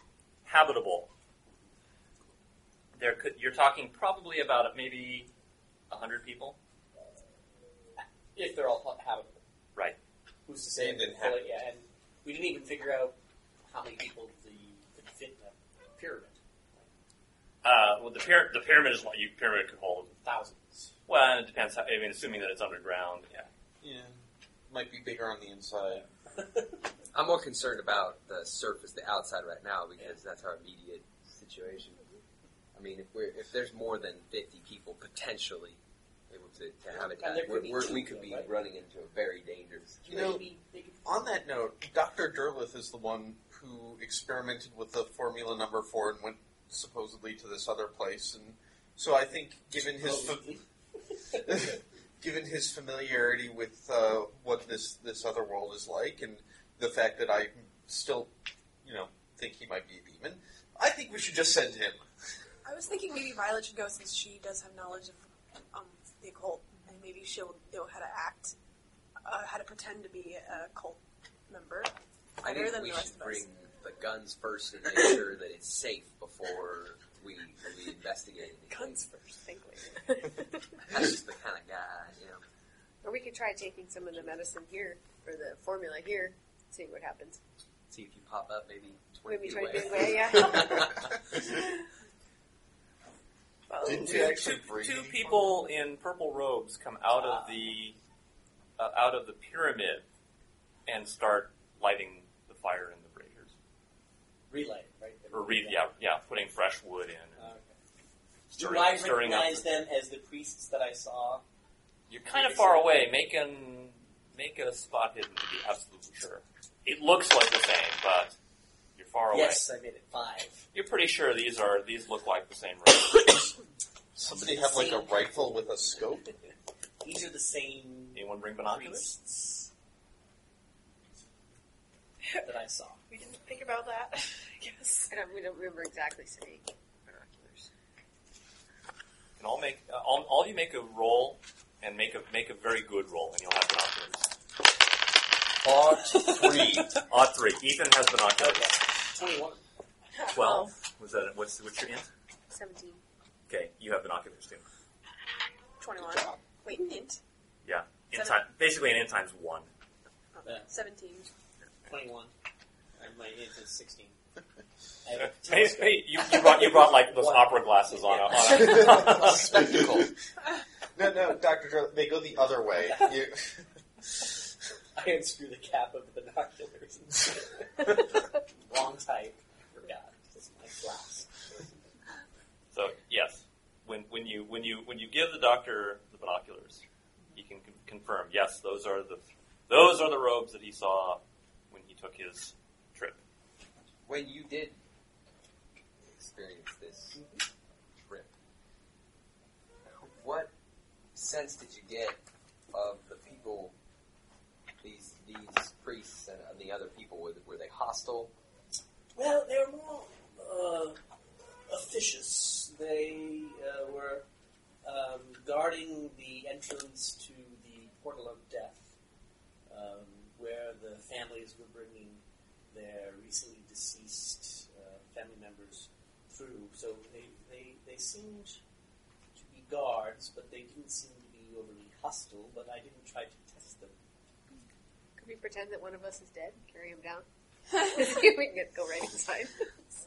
habitable, there could you're talking probably about maybe hundred people. if they're all ha- habitable. Right. Who's to say? And that- inhabitable. yeah, and we didn't even figure out how many people the could fit in a pyramid. Uh, well, the, pyra- the pyramid is what you pyramid could hold. Thousands. Well, it depends. How, I mean, assuming that it's underground. Yeah. Yeah. Might be bigger on the inside. I'm more concerned about the surface, the outside right now, because that's our immediate situation. I mean, if we're if there's more than 50 people potentially able to, to have it, And there could we're, be we're, we two, could be right? running into a very dangerous. You know- Maybe they could- On that note, Dr. Derleth is the one who experimented with the formula number four and went supposedly to this other place. And so I think, given his fa- given his familiarity with uh, what this this other world is like, and the fact that I still, you know, think he might be a demon, I think we should just send him. I was thinking maybe Violet should go since she does have knowledge of um, the occult, and maybe she'll know how to act, uh, how to pretend to be a cult member. I Better think than we the rest should of us. bring the guns first and make sure that it's safe before we, we investigate. anything. Guns first, think later. That's just the kind of guy, you know. or we could try taking some of the medicine here, or the formula here, see what happens. See if you pop up, maybe twenty Maybe feet try to away. get away, yeah. Oh. Didn't Two, you actually two- breathe? two people in purple robes come out of the uh, out of the pyramid and start lighting the fire in the braziers. Relay, right? Uh, Or re- yeah, yeah, putting fresh wood in. And Okay. Do stirring, I stirring up recognize the- them as the priests that I saw? You're kind of far away. Make an make a spot hidden to be absolutely sure. It looks like the same, but you're far away. Yes, I made it five. You're pretty sure these are these look like the same robes. Somebody have like a rifle with a scope? These are the same Anyone bring binoculars? priests that I saw. We didn't think about that, I guess. I don't, we don't remember exactly saying binoculars. And all make uh, all, all of you make a roll and make a make a very good roll, and you'll have binoculars. Ought three. Odd three. Ethan has binoculars. Okay, twenty-one. Twelve. Was that what's what's your int? 17. Okay, you have binoculars too. 21. Wait, int. Yeah. In Seven. time, basically an int times one. Yeah. 17. 21. And my int is 16. I have a Hey, telescope. hey, you, you brought you brought like those One. opera glasses on. a- on a- a spectacle. No, no, Doctor Drew. They go the other way. You, I unscrew the cap of the binoculars. Wrong type. Forgot. It's my glass. So yes, when when you when you when you give the doctor the binoculars, he can con- confirm. Yes, those are the those are the robes that he saw when he took his trip. When you did experience this trip, what sense did you get of the people, these these priests and, and the other people? Were, were they hostile? Well, they were more uh, officious. They uh, were um, guarding the entrance to the portal of death, um, where the families were bringing their recently deceased uh, family members through. So they, they, they seemed to be guards, but they didn't seem to be overly hostile. But I didn't try to test them. Could we pretend that one of us is dead? Carry him down? See if we can get, go right inside.